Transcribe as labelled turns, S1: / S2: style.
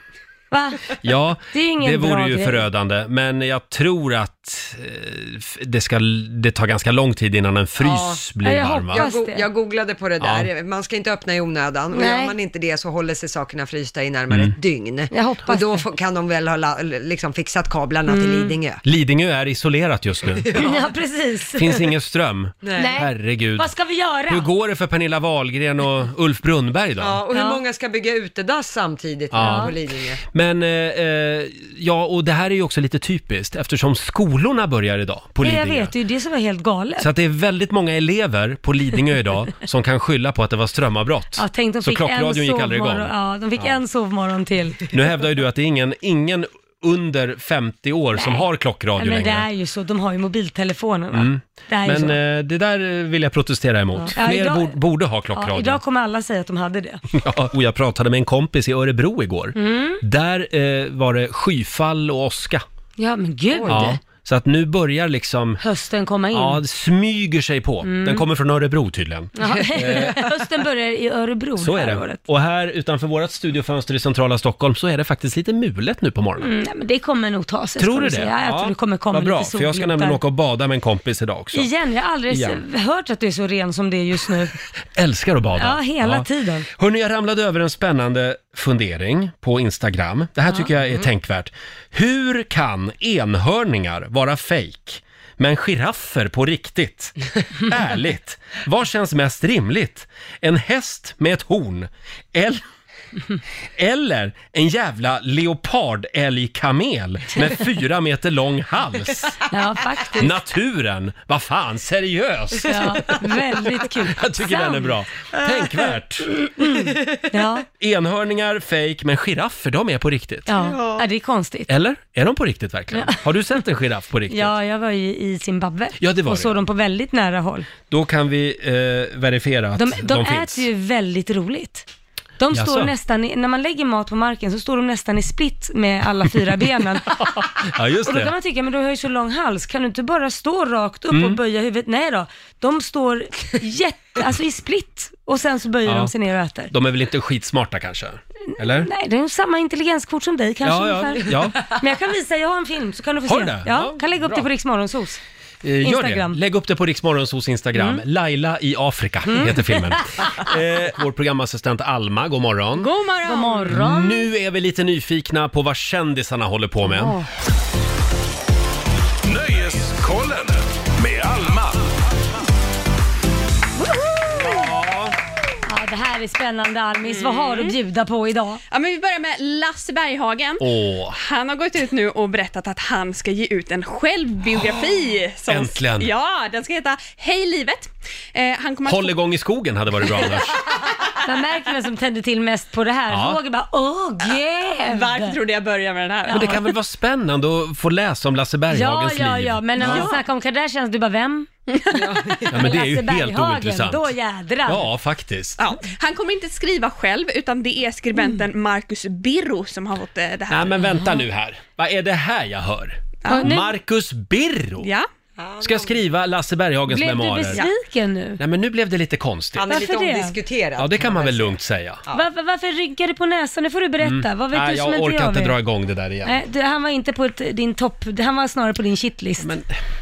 S1: Va?
S2: Ja,
S1: Det är ingen
S2: det vore
S1: bra
S2: ju
S1: grej.
S2: förödande. Men jag tror att eh, f- det, ska, det tar ganska lång tid innan en frys blir varm. va?
S3: jag, go- jag googlade på det
S2: Ja.
S3: där. Man ska inte öppna i onödan. Och
S1: Nej.
S3: gör man inte det så håller sig sakerna frysta i närmare
S2: Mm.
S3: ett dygn.
S1: Jag hoppas
S3: och då får- kan de väl ha la- liksom fixat kablarna till
S2: Mm.
S3: Lidingö.
S2: Lidingö är isolerat just nu.
S1: Ja, precis.
S2: Finns ingen ström.
S3: Nej.
S2: Herregud.
S1: Vad ska vi göra?
S2: Hur går det för Pernilla Wahlgren och Ulf Brunnberg då?
S3: Ja, och hur många ska bygga utedass samtidigt
S2: Ja.
S3: på Lidingö?
S2: Men, eh, eh, ja, och det här är ju också lite typiskt eftersom skolorna börjar idag på
S1: Ja,
S2: Lidingö.
S1: jag vet, det är ju det som är helt galet.
S2: Så att det är väldigt många elever på Lidingö idag som kan skylla på att det var strömavbrott.
S1: ja, tänk, de
S2: så
S1: fick en
S2: klockradion gick aldrig igång.
S1: sovmorgon. Ja, de fick en sovmorgon till.
S2: Nu hävdar ju du att det är ingen, ingen under 50 år som har klockradio
S1: Nej, men det
S2: längre.
S1: är ju så, de har ju mobiltelefonerna.
S2: Mm.
S1: Det är ju
S2: Men
S1: så.
S2: eh, det där eh, vill jag protestera emot.
S1: Ja. Ja,
S2: Fler
S1: idag-
S2: bor- borde ha
S1: Ja,
S2: klockradio.
S1: idag kommer alla säga att de hade det.
S2: Ja, och jag pratade med en kompis i Örebro igår.
S1: Mm.
S2: Där eh, var det skyfall och åska.
S1: Ja, men gud.
S2: Ja, så att nu börjar liksom...
S1: Hösten komma in.
S2: Ja, det smyger sig på.
S1: Mm.
S2: Den kommer från Örebro tydligen.
S1: Jaha.
S2: Eh,
S1: Hösten börjar i Örebro
S2: Så
S1: det
S2: är
S1: här
S2: det.
S1: året.
S2: Och här utanför vårt studiofönster i centrala Stockholm så är det faktiskt lite mulet nu på morgonen.
S1: Mm, nej, men det kommer nog ta sig.
S2: Tror
S1: skulle
S2: du
S1: jag
S2: det?
S1: säga. Ja, jag tror det kommer komma
S2: Vad bra,
S1: lite
S2: för jag ska nämligen
S1: solglimtar.
S2: åka och bada med en kompis idag också.
S1: Igen, jag har aldrig
S2: Igen.
S1: s- hört att du är så ren som det är just nu.
S2: Älskar att bada.
S1: Ja, hela tiden.
S2: Hörrni, jag ramlade över en spännande fundering på Instagram. Det här
S1: Ja.
S2: tycker jag är
S1: Mm.
S2: tänkvärt. Hur kan enhörningar vara fejk, men giraffer på riktigt? Ärligt, vad känns mest rimligt? En häst med ett horn? Eller, eller en jävla leopardälgkamel med fyra meter lång hals?
S1: Ja, faktiskt.
S2: Naturen, vad fan, seriöst!
S1: Ja, väldigt kul.
S2: Jag tycker den är bra. Tänkvärt.
S1: Mm. Ja,
S2: Enhörningar, fake, men giraffer, de är på riktigt.
S1: ja. ja, det är konstigt.
S2: Eller? Är de på riktigt verkligen?
S1: Ja.
S2: Har du sett en giraff på riktigt?
S1: Ja, jag var ju i Zimbabwe
S2: Ja, det var
S1: och
S2: det.
S1: såg dem på väldigt nära håll.
S2: Då kan vi eh, verifiera att
S1: De,
S2: de,
S1: de,
S2: finns.
S1: äter ju väldigt roligt. De står
S2: Jaså?
S1: nästan, i, när man lägger mat på marken så står de nästan i split med alla fyra benen.
S2: Ja, just
S1: och då kan
S2: det.
S1: man tycka, men du har ju så lång hals, kan du inte bara stå rakt upp
S2: Mm.
S1: och böja huvudet? Nej då, de står jätte, alltså i split och sen så böjer
S2: Ja.
S1: de sig ner och äter.
S2: De är väl inte skitsmarta kanske? Eller?
S1: Nej, det är samma intelligenskvot som dig kanske
S2: Ja, ja,
S1: ungefär.
S2: ja.
S1: Men jag kan visa, jag har en film så kan du få
S2: Har
S1: se.
S2: du det?
S1: Ja,
S2: Ja,
S1: kan lägga upp
S2: bra.
S1: det på Rix Morgonzos.
S2: Eh, gör
S1: Instagram.
S2: det. Lägg upp det på Riksmorgons hos Instagram.
S1: Mm.
S2: Laila i Afrika
S1: Mm.
S2: heter filmen. eh, vår programassistent Alma, god morgon.
S1: God morgon! God morgon.
S2: Nu är vi lite nyfikna på vad kändisarna håller på med.
S1: Ja.
S4: Nöjeskollen med Alma.
S1: Ja, det här är spännande Almis. Vad har du att bjuda på idag?
S5: Mm. Ja, men vi börjar med Lasse Berghagen.
S2: Åh.
S5: Han har gått ut nu och berättat att han ska ge ut en självbiografi. som,
S2: Äntligen.
S5: Ja, den ska heta Hej livet. Eh, han kommer att
S2: Håll igång i skogen hade varit bra annars.
S1: Man märker vem som tände till mest på det här.
S2: Ja.
S1: Roger bara, åh gud!
S5: Varför trodde jag började med den här?
S2: Men det kan väl vara spännande att få läsa om Lasse
S1: Ja,
S2: Berghagens
S1: ja,
S2: liv?
S1: ja, men när man
S2: ja.
S1: snackar om Kardashians, du bara vem?
S2: ja, men det är ju
S5: Lasse
S2: helt
S5: Berghagen,
S2: ointressant.
S5: då
S1: jädrar.
S2: Ja, faktiskt.
S5: Ja, han kommer inte skriva själv, utan det är skribenten Marcus Birro som har fått eh, det här.
S2: Mm. Nej, men vänta nu här. Vad är det här jag hör?
S5: Ja, nu-
S2: Marcus Birro
S5: Ja.
S2: ska skriva Lasse Berghagens
S1: Blev du
S2: memoarer.
S1: besviken nu?
S2: Nej, men nu blev det lite konstigt.
S1: Han är lite Varför det? omdiskuterad,
S2: Ja, det kan man väl lugnt säga.
S1: Varför, varför rynkar du på näsan? Nu får du berätta.
S2: Mm.
S1: Vad vet
S2: Nej,
S1: du som
S2: jag
S1: inte
S2: orkar inte
S1: vet?
S2: dra igång det där igen.
S1: Nej, du, han var inte på ett, din topp, han var snarare på din shitlist.